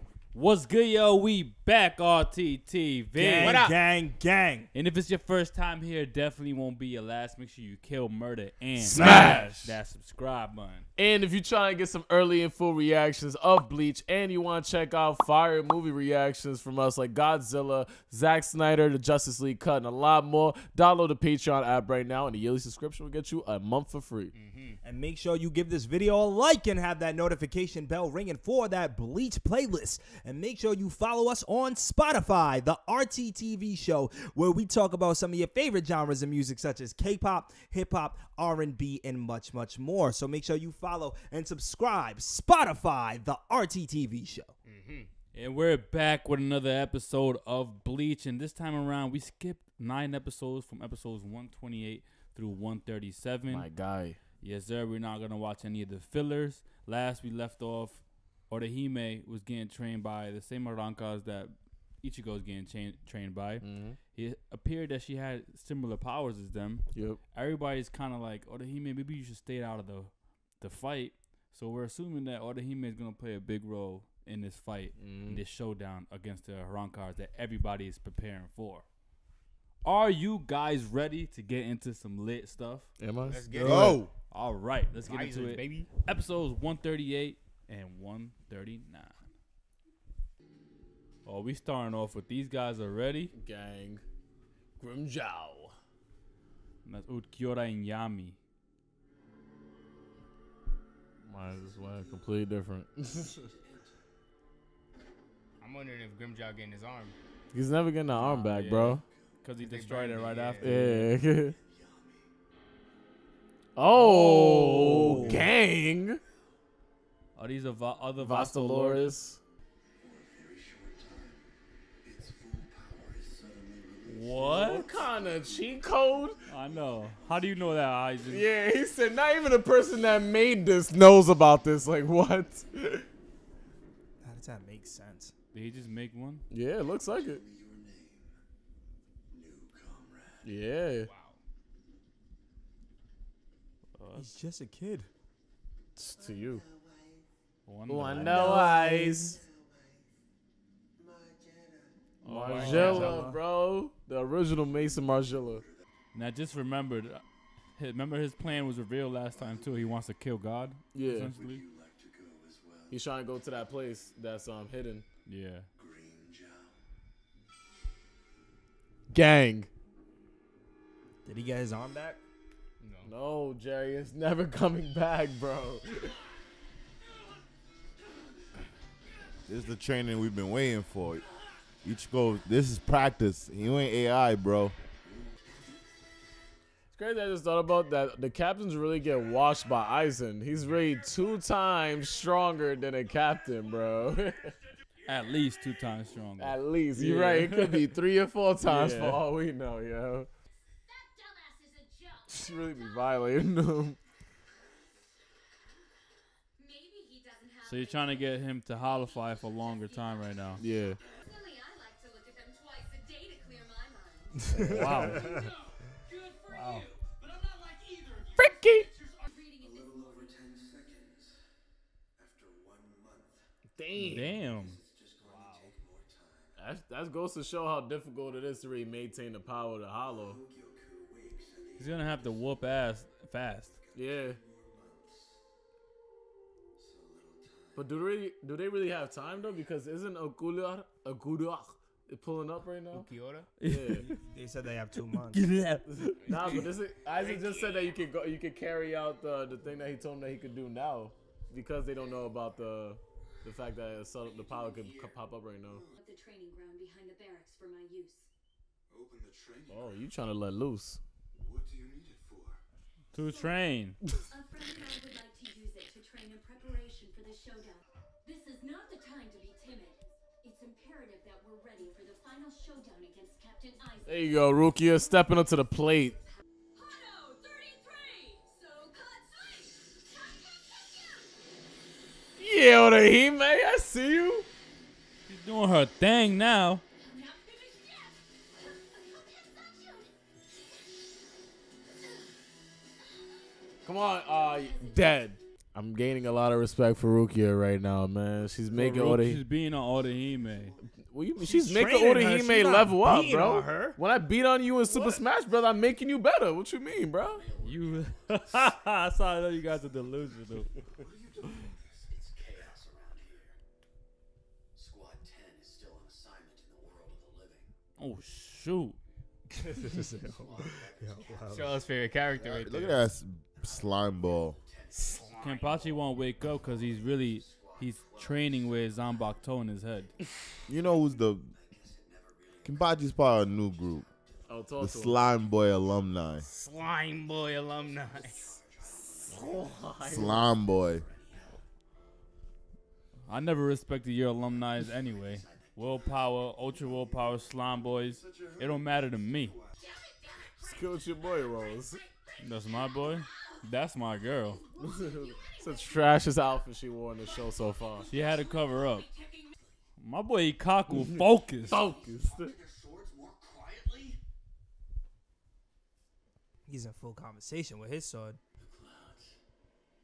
What's good, yo? We back, RTTV. Gang, What up? gang, gang. And if it's your first time here, definitely won't be your last. Make sure you kill, murder, and Smash. that subscribe button. And if you're trying to get some early and full reactions of Bleach and you want to check out fire movie reactions from us like Godzilla, Zack Snyder, the Justice League cut, and a lot more, download the Patreon app right now and the yearly subscription will get you a month for free. Mm-hmm. And make sure you give this video a like and have that notification bell ringing for that Bleach playlist. And make sure you follow us on Spotify, the RTTV show, where we talk about some of your favorite genres of music, such as K-pop, hip-hop, R&B, and much, much more. So make sure you follow and subscribe. Spotify, the RTTV show. Mm-hmm. And we're back with another episode of Bleach. And this time around, we skipped nine episodes from episodes 128 through 137. My guy. Yes, sir. We're not gonna watch any of the fillers. Last we left off, Orihime was getting trained by the same Arrancars that Ichigo's getting cha- trained by. Mm-hmm. It appeared that she had similar powers as them. Yep. Everybody's kind of like, Orihime, maybe you should stay out of the the fight. So we're assuming that Orihime is gonna play a big role in this fight, in Mhm. this showdown against the Arrancars that everybody is preparing for. Are you guys ready to get into some lit stuff? Am I? Let's get it. Go. All right, let's get Visors, into it. baby. Episodes 138 and 139. Oh, we starting off with these guys already. Gang. Grimmjow. And That's Ulquiorra and Yammy. Mine just one completely different. I'm wondering if Grimmjow getting his arm. He's never getting the arm back, yeah. bro. Because he They destroyed it right it, after. Yeah. oh, Oh. gang. Are these the va- other Vasto Lordes? Vastaloris. What? What kind of cheat code? I know. How do you know that, Aizen? Yeah, he said not even the person that made this knows about this. Like what? How does that make sense? Did he just make one? yeah, it looks like it. Yeah, Wow. He's just a kid. it's to you. Wonder Wonder Why. Wise. Oh, my bro. The original Mason Margilla. Now just remembered. uh, Remember his plan was revealed last time too. He wants to kill God. Yeah. Essentially. He's trying to go to that place that's um hidden. Yeah. Gang. Did he get his arm back? No, Jerry, it's never coming back, bro. This is the training we've been waiting for. Ichigo, this is practice. You ain't AI, bro. It's crazy. I just thought about that. The captains really get washed by Aizen. He's really two times stronger than a captain, bro. At least two times stronger. At least. You're Yeah. right. It could be three or four times for all we know, yo. That dumbass is a joke. She really be violating them. Maybe he doesn't have. So you're trying to get him to hollowfy for a longer time right now. Yeah. Personally, I like to look at them twice a day to clear my mind. Wow. Good for you, but I'm not like either of you. Freaky. Reading little over 10 seconds after one month. Damn. Damn. It's just going to take more time. That's, that goes to show how difficult it is to really maintain the power of the hollow. Gyoku wakes at the He's gonna have to whoop ass fast. Yeah. But do they really, do they really have time though? Because isn't Okular Okular pulling up right now? Kyoto? Yeah. They said they have two months. nah, but this is Aizen just said that you could go, you could carry out the the thing that he told him that he could do now, because they don't know about the the fact that so the power could c- pop up right now. the training ground behind the barracks for my use. Open the training. Oh, you trying to let loose? What do you need it for? To train. A friend and I would like to use it to train in preparation for the showdown. This is not the time to be timid. It's imperative that we're ready for the final showdown against Captain Aizen. There you go, Rukia, stepping up to the plate. Hado 33! So Katsui! Yeah, Orihime, I see you. She's doing her thing now. Not finished yet! Come on, uh, dead. I'm gaining a lot of respect for Rukia right now, man. She's making Farouk, all the. She's being on Orihime. What you mean? She's She's, making training her. Orihime She's level up, bro. her. When I beat on you in Super Smash Bros, I'm making you better. What you mean, bro? You, I saw. I know you guys are delusional. It's chaos around here. Squad 10 is still on assignment in the world of the living. Oh shoot! Charles' favorite character right Look there. at that slime ball. Kenpachi won't wake up because he's really he's training with Zanpakuto in his head. You know who's the Kenpachi's part of a new group. Oh, The talk to him. Slime Boy alumni. Slime Boy alumni. Slime Boy. I never respected your alumni anyway. Willpower, ultra willpower, slime boys. It don't matter to me. Skill with your boy Rose. That's my boy. That's my girl. it's the trashiest outfit she wore in the show so far. She had to cover up. My boy Ikkaku focused. Focused. Your swords more quietly? He's in full conversation with his sword.